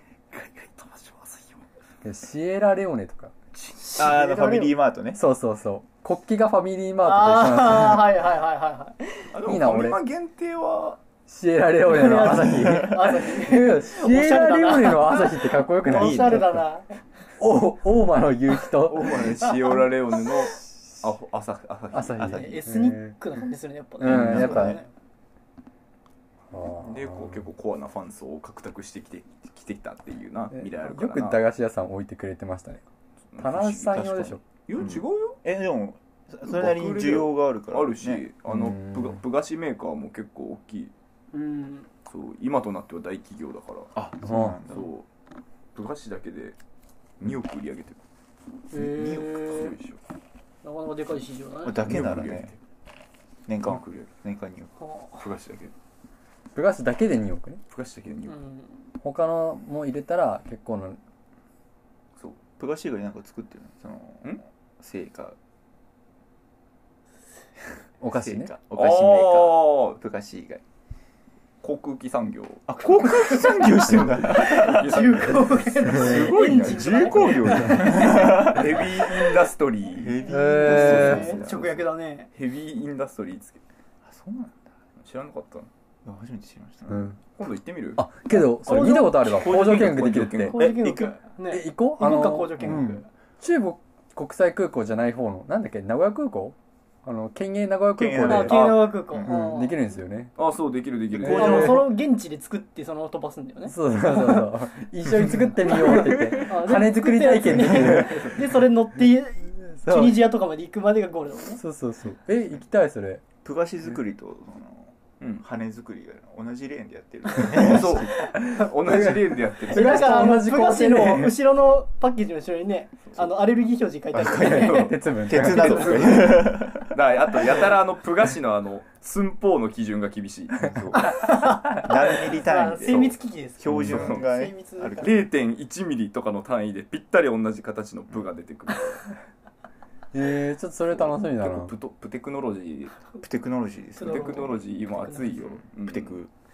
シエラレオネとかあーあのファミリーマートねそうそうそう国旗がファミリーマートと一緒なんああはいはいはいはあでもいいフなァミマ俺限定はですシエラレオネの朝 日いやいはい朝日シエラレオネの朝日ってかっこよくないおしゃれだなお大間の夕日大と間のシオラレオネのあほ朝朝日 朝日朝日エスニックな感じするねやっぱねうんやっぱねあーでこう結構コアなファン層を獲得してきてきてきたっていうなえ未来あるからよなく駄菓子屋さん置いてくれてましたね棚橋さん用でしょいや違うよ、えでもそそれなりに需要があるから、あるし、ねあのうん部が部菓子メーカーも結構大きいうんそう今となっては大企業だからあそうなんだそう部菓子だけで2億売り上げてる、へ2億えそうでしょなかなかでかい市場だねだけなら2億売り上げてるね年2間億売り上げて年間にる部菓子だけ部菓子だけで2億ね部菓子だけで2億、うん他のも入れたら結構なそうプガシーガになんか作ってるのそのん成果お菓子ね成果お菓子メーあカープガシーガー航空機産業あ航空機産業してる んだ重工業すごいな重工業 だヘビーインダストリーヘビーえそうそうそう直訳だねヘビーインダストリーつけあそうなんだ知らなかったのいや初めて知りました、うん今度行ってみるあけどそれ見たことあるわ工場見学できるっ工場見学工て場見え行学くねえ行こ行こううかあの工場見うん中部国際空港じゃない方のなんだっけ名古屋空港あの県営名古屋県営名空あ港古で慶応空港うんあーできるんですよねあそうできるできる工あ場もうその現地で作ってそのまま飛ばすんだよねそうそうそう そう一緒に作ってみようって言ってあで羽作り体験できるでそれ乗ってチそュニうジアとかまで行くまでがゴールだもんねそうそうそうえ行きたいそれプガシ作りとそのうん羽作りが同じレーンでやってる そう同じレーンでやってるそれだからあの同じ富工程で樫の後ろのパッケージの後ろにねあのアレルギー表示書いてあるからね鉄分鉄などだからあとやたらあのプガシのあの寸法の基準が厳しい 何ミリま単あ位で精密機器です標準がね精密あるから0.1ミリとかの単位でぴったり同じ形の部が出てくるえー、ちょっとそれ楽しみ結だな構プトプテクノロジープテクノロジーですプテクノロジー今熱いよプテク